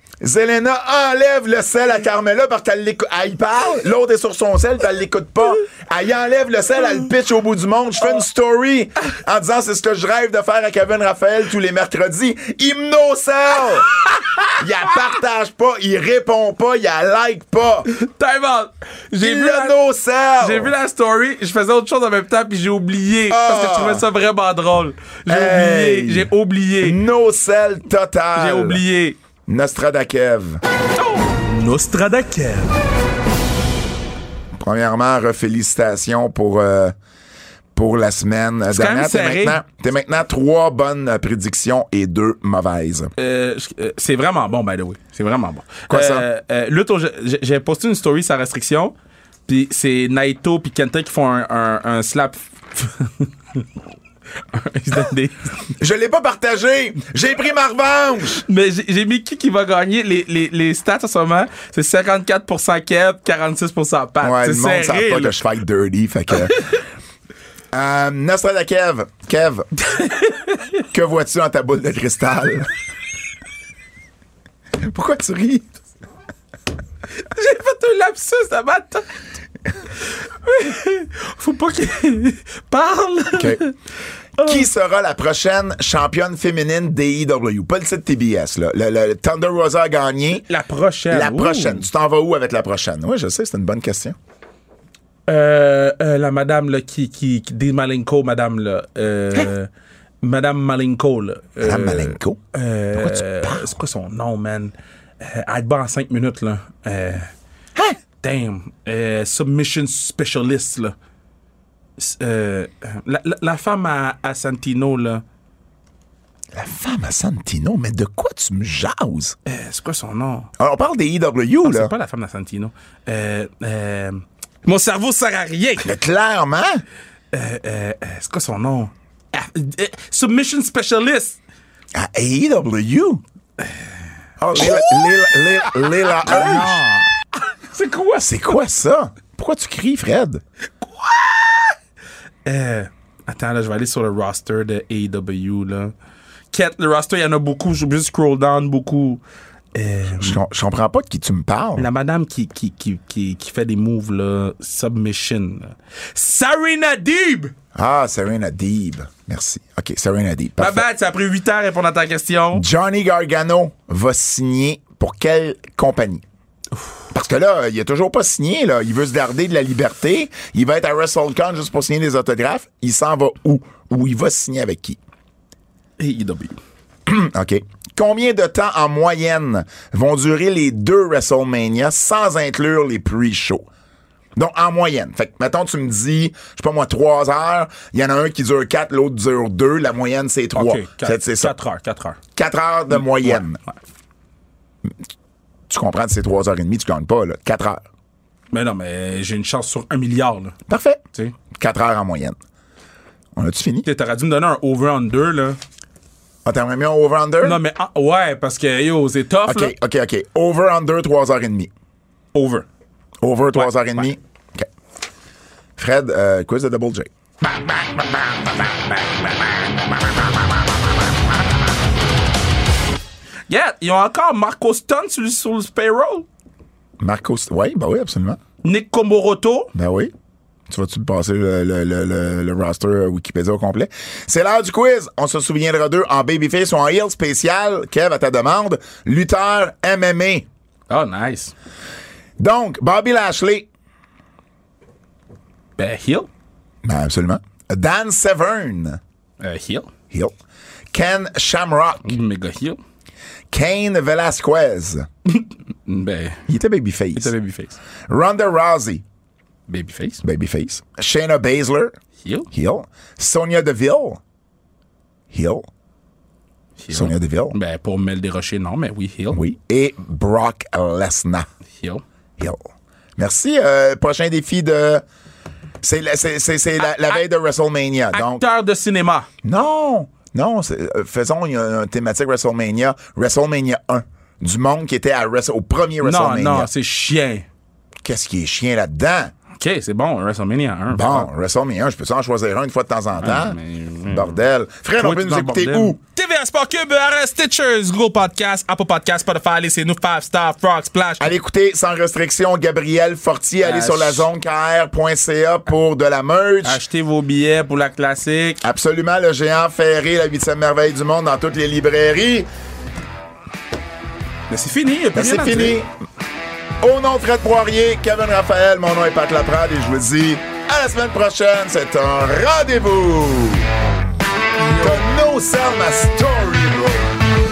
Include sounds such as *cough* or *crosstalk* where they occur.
Zelena enlève le sel à Carmela parce qu'elle l'écoute. Elle y parle, l'autre est sur son sel, puis elle l'écoute pas. Elle y enlève le sel, elle le pitch au bout du monde. Je fais une story en disant c'est ce que je rêve de faire à Kevin Raphaël tous les mercredis. Hypnosel! Il la partage pas, il répond pas, il la like pas. Time out! J'ai Il vu le la... no-sell! J'ai vu la story, je faisais autre chose en même temps, puis j'ai oublié. Parce que je trouvais ça vraiment drôle. J'ai Ah. Hey. oublié, j'ai oublié, No-sell total. j'ai oublié. Nostradakev. Nostradakev. Premièrement, félicitations pour, euh, pour la semaine quand dernière. même T'es serré. maintenant, t'es maintenant trois bonnes euh, prédictions et deux mauvaises. Euh, je- euh, c'est vraiment bon, by the way. C'est vraiment bon. Quoi, ça? Euh, euh, lutte au- j'ai- J'ai posté une story sans restriction, puis c'est Naito puis Kenta qui font un, un- un slap. *laughs* Ils se donnent des- Je l'ai pas partagé. J'ai pris ma revanche. Mais j'ai j'ai mis qui qui va gagner les, les, les stats en ce moment. C'est 54% Kev, 46% Pat. Ouais, Ah, c'est le monde serré, sait pas là. que je fight dirty, fait *laughs* que... Euh, Nostradakev, *laughs* Kev, que vois-tu dans ta boule de *laughs* cristal? Pourquoi tu ris? J'ai fait un lapsus de ma tête. Faut pas qu'il parle. OK. *laughs* Oh. Qui sera la prochaine championne féminine d'EIW? Pas le titre TBS, là. Le, le- le Thunder Rosa a gagné. La prochaine. La Euh, ouh. prochaine. Tu t'en vas où avec la prochaine? Oui, je sais, c'est une bonne question. Euh, euh, la madame là, qui, qui, qui dit Malenko, madame là. Euh, madame Malenko là. Euh, Hein? Madame Malenko? euh, C'est quoi son nom, man? Euh, elle bat en 5 minutes là. Euh, Hein? Damn. Euh, submission specialist là. S- euh, la, la- la femme à, à Santino là. La femme à Santino, mais de quoi tu me jases? Euh, c'est quoi son nom? Alors, on parle d'EIW, là. Ah, C'est pas la femme à Santino. Euh, euh, mon cerveau sert *laughs* à rien. Mais clairement, Euh, euh, c'est quoi son nom? Ah, euh, submission specialist. à Euh. Ah, AEW. Oh, Lila, Lila, Lila, Lila Hirsch. Ah. C'est quoi? C'est quoi ça? Pourquoi tu cries, Fred? Euh, attends, là, je vais aller sur le roster de AEW, là. Quête, le roster, il y en a beaucoup. J'ai obligé de scroll down beaucoup. Euh, Je, com- je comprends pas de qui tu me parles. la madame qui, qui, qui, qui, qui fait des moves, là, submission, là. Sarina Deeb! Ah, Serena Deeb. Merci. OK, Serena Deeb. Ma Parfait. bad, ça a pris 8 ans à répondre à ta question. Johnny Gargano va signer pour quelle compagnie? Parce que là, il a toujours pas signé, là. Il veut se garder de la liberté. Il va être à WrestleCon juste pour signer des autographes. Il s'en va où? Ou il va signer avec qui? AEW. OK. Combien de temps en moyenne vont durer les deux WrestleMania sans inclure les pre-shows? Donc, en moyenne. Fait que, mettons, tu me dis, je sais pas moi, trois heures. Il y en a un qui dure quatre, l'autre dure deux. La moyenne, c'est trois. Ok, C'est- c'est ça. 4 heures, 4 heures. Quatre heures de moyenne. Ouais. Tu comprends que c'est trois heures et demie, tu gagnes pas, là. Quatre heures. Mais non, mais j'ai une chance sur un milliard, là. Parfait. Tu sais. Quatre heures en moyenne. On a-tu fini? T'sais, T'aurais dû me donner un over-under, là. Ah, t'aimerais mieux un over-under? Non, mais ah, ouais, parce que yo, c'est tough. OK, là. OK, OK. Over-under, trois heures et demie. Over. Over, trois Ouais, heures et demie. OK. Fred, euh, quiz de Double J. Yeah, ils ont encore Marco Stunt sur, le- sur le payroll. Marcos. Oui, bah oui, absolument. Nick Komoroto. Ben oui. Tu vas-tu me passer le, le- le- le- le roster euh, Wikipédia au complet? C'est l'heure du quiz. On se souviendra d'eux en babyface ou en heel spécial. Kev, à ta demande, lutteur MMA. Oh, nice. Donc, Bobby Lashley. Ben, Hill. Ben absolument. Dan Severn. Euh, Hill. Heel. Ken Shamrock. Mega Hill. Kane Velasquez. Ben, Il était babyface. c'est Babyface. Ronda Rousey. Babyface. Babyface. Shayna Baszler. Hill. Heel. Sonia Deville. Heel. Sonia Deville. Ben, pour Mel Desrochers, non, mais oui, Hill. Oui. Et Brock Lesnar. Hill. Yo. Merci. euh, prochain défi de. C'est la, c'est- c'est- c'est la- la Ah, veille de WrestleMania. Donc, Acteur de cinéma. non, non. c'est- euh, faisons une, une thématique WrestleMania. WrestleMania 1. Du monde qui était à Wrestle- au premier Non, WrestleMania. non, c'est chien. Qu'est-ce qui est chien là-dedans? Ok, c'est bon, WrestleMania 1. Bon, WrestleMania 1, je peux en choisir un une fois de temps en temps. Ah. mais- Bordel. Frère, on peut nous écouter où? TVA Sport Cube, RS Stitchers, Google Podcast, Apple Podcast, Spotify, laissez-nous 5 stars, Frog Splash. Allez écouter sans restriction Gabriel Fortier. Allez Ah, sur la je- Ah, zone KR.ca pour de la merch. Achetez vos billets pour la classique. Absolument, le géant ferré, la huitième merveille du monde dans toutes les librairies. Mais c'est fini, il y a Ben, plus rien c'est à fini. dire. Au nom de Fred Poirier, Kevin Raphaël, mon nom est Pat Laprade et je vous dis à la semaine prochaine, c'est un rendez-vous de No Sell My Story, bro.